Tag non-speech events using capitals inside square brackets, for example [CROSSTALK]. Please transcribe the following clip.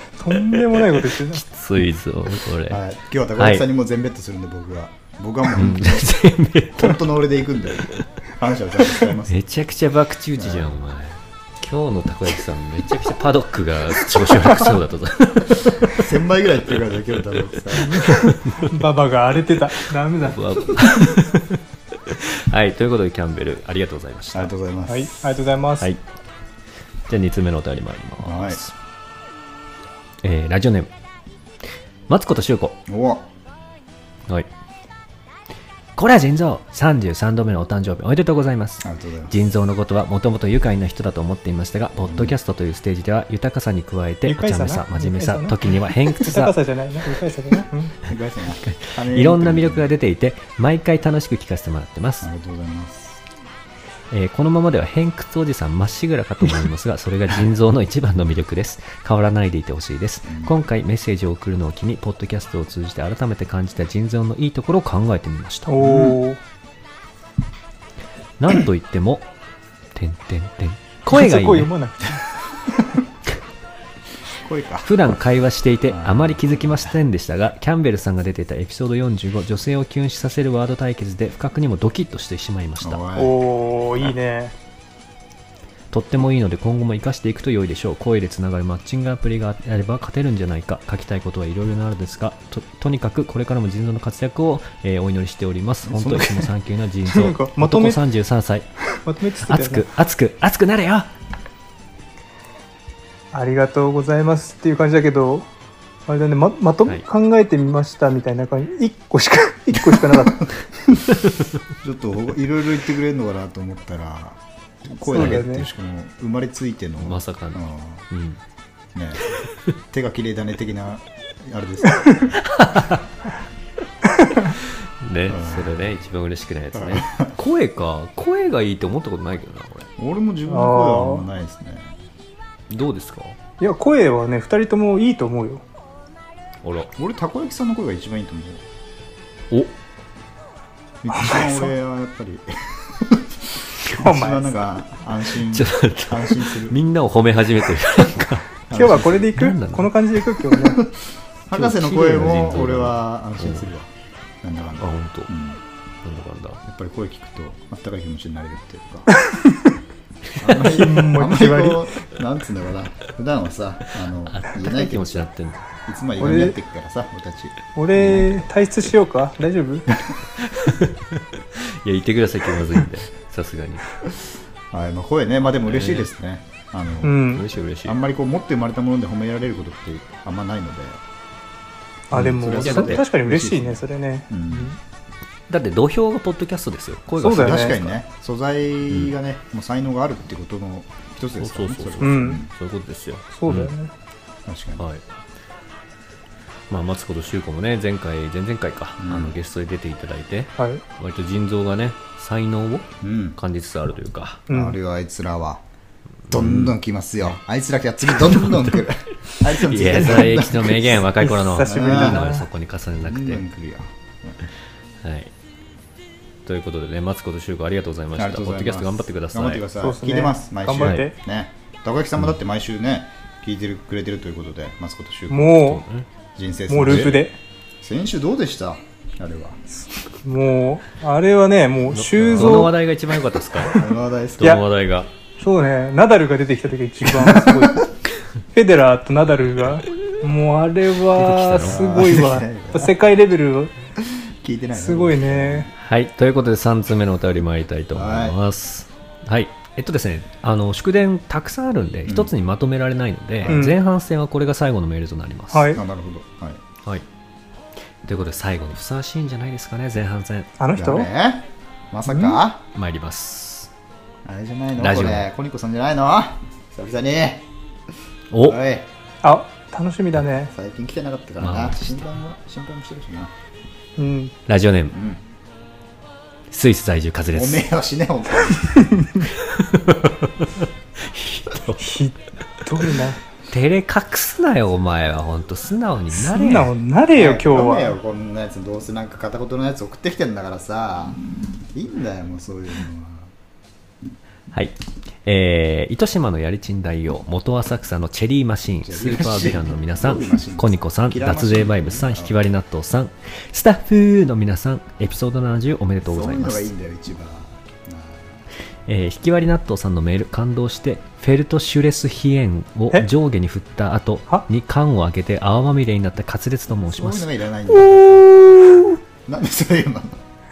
とんでもないこと言ってるなついぞこれ、はい、今日はたこ焼きさんにもう全ベッドするんで僕は僕はもう本全然当本当の俺でいくんで感謝をちゃんと伝えますめちゃくちゃ博打ちじゃんお前今日のたこ焼きさんめちゃくちゃパドックが調子悪そうだったぞ1000倍ぐらいいってるからできるたこ焼きさん [LAUGHS] ババが荒れてたダメだうわ [LAUGHS] はいということでキャンベルありがとうございましたありがとうございます、はいありがとうございます、はい。じゃあ2つ目のお便り参ります。えーラジオネーム。松子と修子。おはい。これは腎臓33度目のお誕生日おめでとうございますありがとうございます腎臓のことはもともと愉快な人だと思っていましたがポッドキャストというステージでは豊かさに加えて愉お快茶さな目さ真面目さ愉快さな時には偏 [LAUGHS] 屈高ささじゃないな高さじゃない、うんありがとうございますいろんな魅力が出ていて毎回楽しく聞かせてもらってますありがとうございますえーこのままでは偏屈おじさんまっしぐらかと思いますがそれが腎臓の一番の魅力です変わらないでいてほしいですうん今回メッセージを送るのを機にポッドキャストを通じて改めて感じた腎臓のいいところを考えてみましたおおなんといっても「てんてんてん」声がいい、声ね読、まなくて声か普段会話していてあーあまり気づきませんでしたがキャンベルさんが出ていたエピソード45女性をキュン死させるワード対決で不覚にもドキッとしてしまいましたおいおおいいねとってもいいので今後も活かしていくと良いでしょう声でつながるマッチングアプリがあれば勝てるんじゃないか書きたいことはいろいろなるですがととにかくこれからも腎臓の活躍を、えーお祈りしております本当にいつも産休な腎臓なんかまと男め33歳まとめつつ熱く熱く熱くなれよありがとうございますっていう感じだけどあれだねままとめ、はい考えてみましたみたいな感じ1個しか [LAUGHS] 一個しかなかったちょっといろいろ言ってくれるのかなと思ったら声だけっていうしかも生まれついてのまさかのううんんね手が綺麗だね的なあれです [LAUGHS] ねそれね一番嬉しくないやつね [LAUGHS] 声か声がいいって思ったことないけどなこれ俺も自分の声はあんまないですねどうですかいや声はね2人ともいいと思うよあら俺たこ焼きさんの声が一番いいと思うお一番俺はやっぱり一 [LAUGHS] お番前なんか安 [LAUGHS] 心ちょっと待って [LAUGHS] 安心するみんなを褒め始めてる今日はこれでいくなんなのこの感じでいく今日 [LAUGHS] ね博士の声も俺は安心するわなんだかんあだ、本当。う、なんやんだかんだっぱり声聞くとあったかい気持ちになれるっていうかあんまりひんもち割りあんまりこうなんつうんだろうな普段はさあの言えな高いいけ気ど持いちになってんのつもは歪み合ってくからさ俺たち俺退出しようか大丈夫いや、いてください、気まずいんで、 [LAUGHS] さすがに。はい、まあ、声ねまあでも嬉しいですね、あの、うん嬉しい、嬉しい。あんまりこう持って生まれたもので褒められることってあんまないので、あでもそれはそだって確かに嬉しいねそれねうんだって、土俵がポッドキャストですよ。声がそうだよね確かにね素材がね、もう才能があるってことの一つですからねそうそうそうれはうんそういうことですよ。そうだよね、確かに、うん。はい。まあ、松子と修子もね、前回、前々回か、うんあのゲストで出ていただいて、はい、割と腎臓がね、才能をうん感じつつあるというか、うんあれはあいつらはどんどん来ますよ、あいつらが次どんどん来 [LAUGHS] るあいつらもい次や、どんそどんれ、駅の名言、若い頃の、久しぶりだななそこに重ねなどくんてど。ん来るよはい。ということでね、松子と修子ありがとうございました。ポッドキャスト頑張ってください。頑張ってください、そうっすね聞いてます毎週頑張ってね高木さんもだって毎週ね聞いてるくれてるということでマスコット週も人生うもうループで先週どうでしたあれ [LAUGHS] はもうあれはねもう修どの話造題が一番良かったですかあれは大好きどの話題が。そうねナダルが出てきた時が一番す [LAUGHS] ごいフェデラーとナダルがもうあれは出てきすごいわ出てきたなやっぱ世界レベル聞いてないなすごいねはい、ということで3つ目のお便り参りたいと思います。はい、えっとですね、あの祝電たくさんあるんで、一つにまとめられないので、うん前半戦はこれが最後のメールとなります。はいあなるほどはいはいということで最後にふさわしいんじゃないですかね、前半戦あの人誰まさか参ります。あれじゃないのラジオこれコニコさんじゃないの久々におおいあ楽しみだね最近来てなかったからな、まあ心配も心配もしてるしな、うんラジオネームうん、スイス在住カズでおめすえは死ねほんとひっどいな照れ隠すなよお前は本当素直に素なれ直になれよ今日ダメよはこんなやつどうせなんか片言のやつ送ってきてんだからさいいんだよもうそういうのははいえー、糸島のやりちん大王元浅草のチェリーマシーンチスェリーーパマーシーンヴィランの皆さどういうマシーんンコニコさんキラーマシー脱ン税バイブスさんひきわり納豆さんスタッフの皆さんエピソード70おめでとうごそざういいうのまがいいすんだよ一番えー、ひきわり納豆さんのメール感動してフェルトシュレスヒエンをえ上下に振った後はに缶を開けて泡まみれになった滑舌と申しそまういうのすがいらないんだよなんでそういうの [LAUGHS]